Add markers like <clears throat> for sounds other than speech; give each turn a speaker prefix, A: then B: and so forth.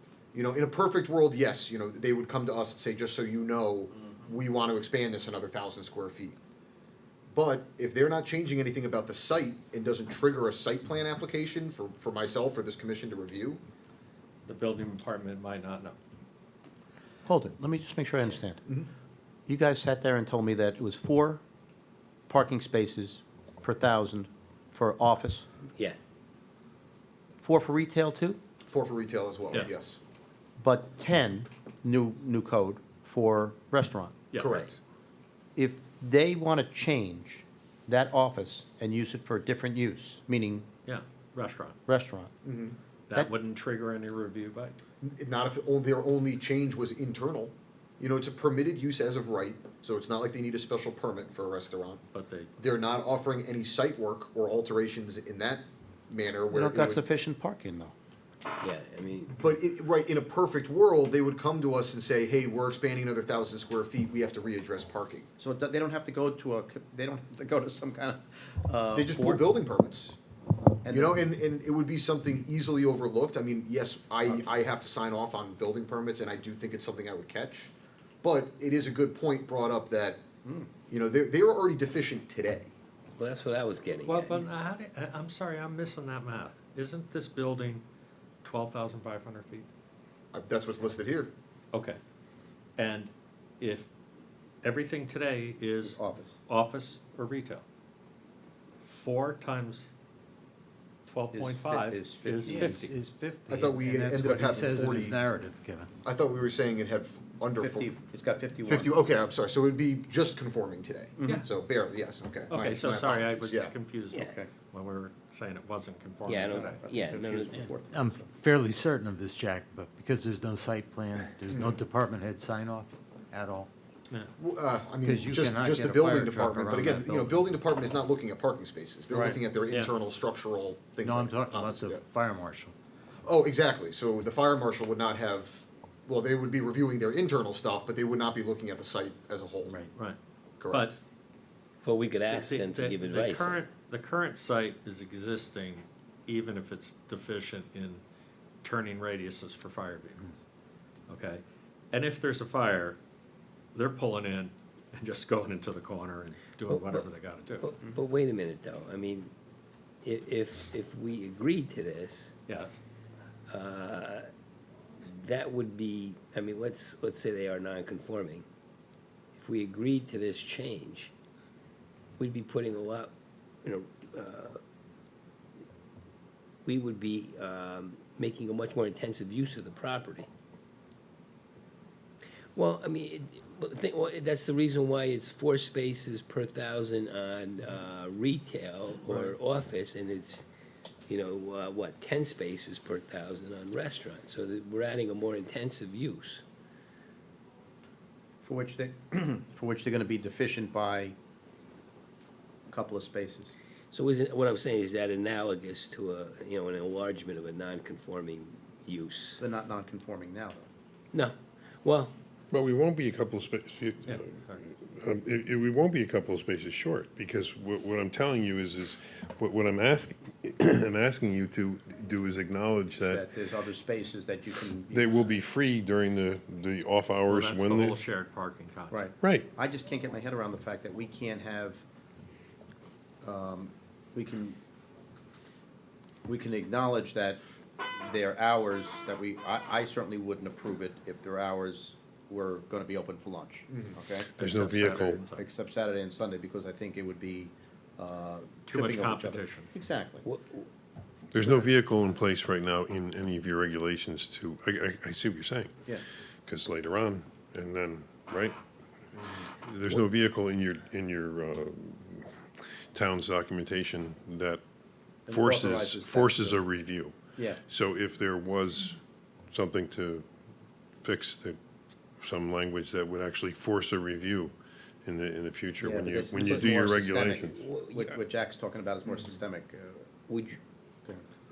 A: You know, in a perfect world, yes, you know, they would come to us and say, just so you know,
B: Mm-hmm.
A: we want to expand this another thousand square feet. But if they're not changing anything about the site and doesn't trigger a site plan application for, for myself or this commission to review,
B: The building department might not know.
C: Hold it, let me just make sure I understand. You guys sat there and told me that it was four parking spaces per thousand for office,
D: Yeah.
C: four for retail too,
A: four for retail as well,
B: Yeah.
A: yes,
C: but 10, new, new code, for restaurant.
B: Yeah.
A: correct.
C: If they want to change that office and use it for a different use, meaning
B: Yeah, restaurant.
C: restaurant,
B: That
C: That-
B: wouldn't trigger any review by,
A: N- Not if on- their only change was internal, you know, it's a permitted use as of right, so it's not like they need a special permit for a restaurant.
B: but they,
A: They're not offering any site work or alterations in that manner
C: we
A: where.
C: don't
A: it
C: got
A: would-
C: sufficient parking though.
D: Yeah, I mean,
A: But it, right in a perfect world, they would come to us and say, "Hey, we're expanding another thousand square feet. We have to readdress parking."
C: So it do- they don't have to go to a, co- they don't have to go to some kind of. uh,
A: They just pull
C: board?
A: building permits,
C: And
A: you know,
C: then-
A: and, and it would be something easily overlooked. I mean, yes,
C: Uh.
A: I I have to sign off on building permits, and I do think it's something I would catch. But it is a good point brought up that,
C: Hmm.
A: you know, they they are already deficient today.
D: well, that's what I was getting
B: well,
D: at.
B: but I, had it- I- I'm sorry, I'm missing that math. Isn't this building twelve thousand five hundred feet?
A: Uh, That's what's listed here.
B: Okay. And if everything today is
C: Office.
B: office or retail, four times twelve
C: Is
B: point
C: fif-
B: five
C: is
B: is
C: fifty.
B: fifty.
E: Is fifty.
A: I thought we
E: and that's
A: ended
E: what
A: up
E: he
A: having
E: says in
A: 40.
E: his narrative, Kevin.
A: I thought we were saying it had f- under four-
C: Fifty, oh. it's got fifty-one.
A: Fifty. Okay, I'm sorry. So it would be just conforming today.
B: Yeah.
A: So barely. Yes. Okay. my-
B: Okay, so
A: my
B: sorry, I
A: apologies,
B: was
A: yeah.
B: confused
D: Yeah.
B: when we were saying it wasn't conforming
D: Yeah, I
B: today.
D: don't, yeah, no, no, before.
E: I'm fairly certain of this, Jack, but because there's no site plan, there's
A: Mm-hmm.
E: no department head sign off at all.
B: Yeah.
A: Well, uh, I mean,
E: 'Cause you
A: just,
E: cannot
A: just
E: get
A: the
E: a
A: building
E: fire truck
A: department, but
E: around
A: again,
E: that
A: you know,
E: building.
A: building department is not looking at parking spaces, they're
E: Right.
A: looking at their
B: Yeah.
A: internal structural things
E: No, I'm
A: like.
E: talking about
A: office,
E: the
A: yeah.
E: fire marshal.
A: Oh, exactly, so the fire marshal would not have, well, they would be reviewing their internal stuff, but they would not be looking at the site as a whole.
E: Right.
B: Right. But
A: Correct.
D: But we could ask
B: The-
D: them to
B: the-
D: give
B: the
D: advice.
B: current- The current site is existing, even if it's deficient in turning radiuses for fire vehicles, okay? And if there's a fire, they're pulling in and just going into the corner and doing
D: Well,
B: whatever
D: but-
B: they gotta do,
D: But, but wait a minute, though, I mean, i- if, if we agreed to this,
B: yes.
D: uh, that would be, I mean, let's, let's say they are non-conforming. If we agreed to this change, we'd be putting a lot, you know, uh, we would be um, making a much more intensive use of the property. Well, I mean, it- well, thi- well, that's the reason why it's four spaces per thousand on uh, retail or office, and it's, you know, uh, what, ten spaces per thousand on restaurant, so that we're adding a more intensive use.
C: For which they, <clears throat> for which they're gonna be deficient by a couple of spaces.
D: So isn't, what I'm saying, is that analogous to a, you know, an enlargement of a non-conforming use?
C: They're not non-conforming now, though.
D: No, well,
F: Well, we won't be a couple of spaces,
B: Yeah, sorry.
F: um, it, it, we won't be a couple of spaces short, because what, what I'm telling you is, is, what, what I'm asking, <clears throat> I'm asking you to do is acknowledge that
C: That there's other spaces that you can.
F: they
C: use.
F: will be free during the, the off
B: Well,
F: hours
B: that's the
F: when
B: whole
F: they.
B: shared parking
C: Right.
B: concept.
F: Right,
C: I just can't get my head around the fact that we can't have, um, we can, we can acknowledge that their hours, that we, I, I certainly wouldn't approve it if their hours were gonna be open for lunch,
D: Mm-hmm.
C: okay?
F: there's no
B: Except Saturday
F: vehicle.
B: and Sunday.
C: Except Saturday and Sunday, because I think it would be, uh.
B: Too much
C: tripping over each other.
B: competition.
C: Exactly.
D: wha-
F: there's no vehicle in place right now in any of your regulations to, I, I, I see what you're saying.
C: Yeah.
F: Because later on, and then, right? There's no vehicle in your, in your uh, town's documentation that
C: That
F: forces,
C: authorizes that.
F: forces a review.
C: Yeah.
F: So if there was something to fix the, some language that would actually force a review in the, in the future,
C: Yeah,
F: when
C: but
F: you,
C: this-
F: when
C: this
F: you
C: is
F: do your
C: more systemic.
F: regulations.
C: What, what Jack's talking about is more
B: Mm-hmm.
C: systemic, uh,
D: would, you-